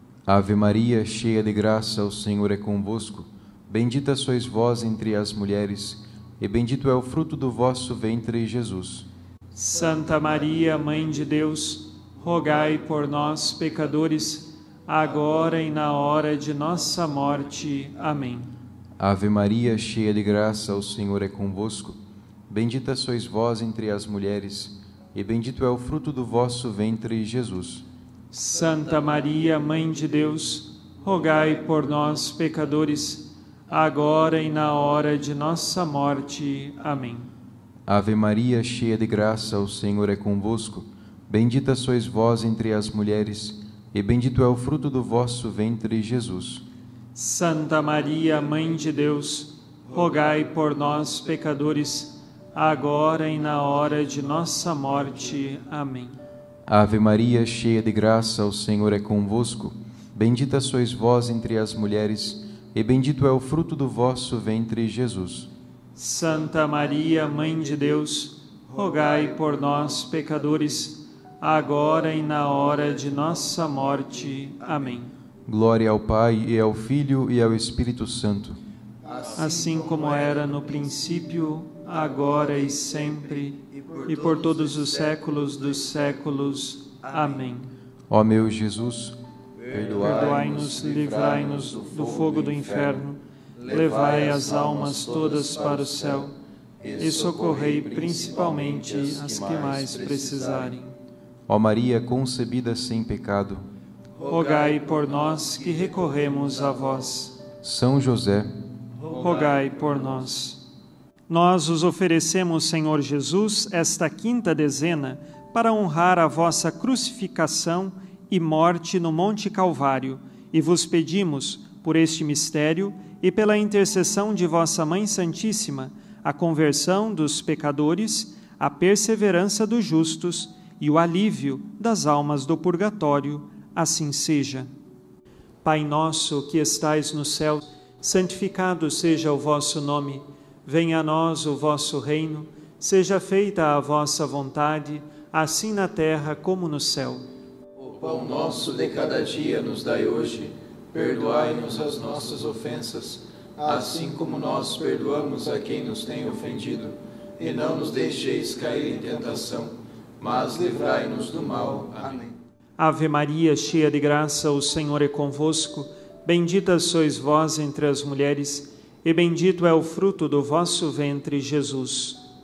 Ave Maria, cheia de graça, o Senhor é convosco. Bendita sois vós entre as mulheres, e bendito é o fruto do vosso ventre, Jesus. Santa Maria, Mãe de Deus, rogai por nós, pecadores, agora e na hora de nossa morte. Amém. Ave Maria, cheia de graça, o Senhor é convosco. Bendita sois vós entre as mulheres, e bendito é o fruto do vosso ventre, Jesus. Santa Maria, Mãe de Deus, rogai por nós, pecadores, agora e na hora de nossa morte. Amém. Ave Maria, cheia de graça, o Senhor é convosco. Bendita sois vós entre as mulheres, e bendito é o fruto do vosso ventre, Jesus. Santa Maria, Mãe de Deus, rogai por nós, pecadores, agora e na hora de nossa morte. Amém. Ave Maria, cheia de graça, o Senhor é convosco. Bendita sois vós entre as mulheres, e bendito é o fruto do vosso ventre, Jesus. Santa Maria, Mãe de Deus, rogai por nós, pecadores, agora e na hora de nossa morte. Amém. Glória ao Pai, e ao Filho, e ao Espírito Santo. Assim como era no princípio, agora e sempre, e por todos os séculos dos séculos. Amém. Ó meu Jesus, perdoai-nos, livrai-nos do fogo do inferno levai as almas todas para o céu e socorrei principalmente as que mais precisarem. Ó Maria concebida sem pecado, rogai por nós que recorremos a vós. São José, rogai por nós. Nós os oferecemos, Senhor Jesus, esta quinta dezena para honrar a vossa crucificação e morte no Monte Calvário, e vos pedimos, por este mistério, e pela intercessão de vossa Mãe Santíssima, a conversão dos pecadores, a perseverança dos justos e o alívio das almas do purgatório, assim seja. Pai nosso que estais no céu, santificado seja o vosso nome, venha a nós o vosso reino, seja feita a vossa vontade, assim na terra como no céu. O pão nosso de cada dia nos dai hoje perdoai-nos as nossas ofensas, assim como nós perdoamos a quem nos tem ofendido, e não nos deixeis cair em tentação, mas livrai-nos do mal. Amém. Ave Maria, cheia de graça, o Senhor é convosco. Bendita sois vós entre as mulheres, e bendito é o fruto do vosso ventre, Jesus.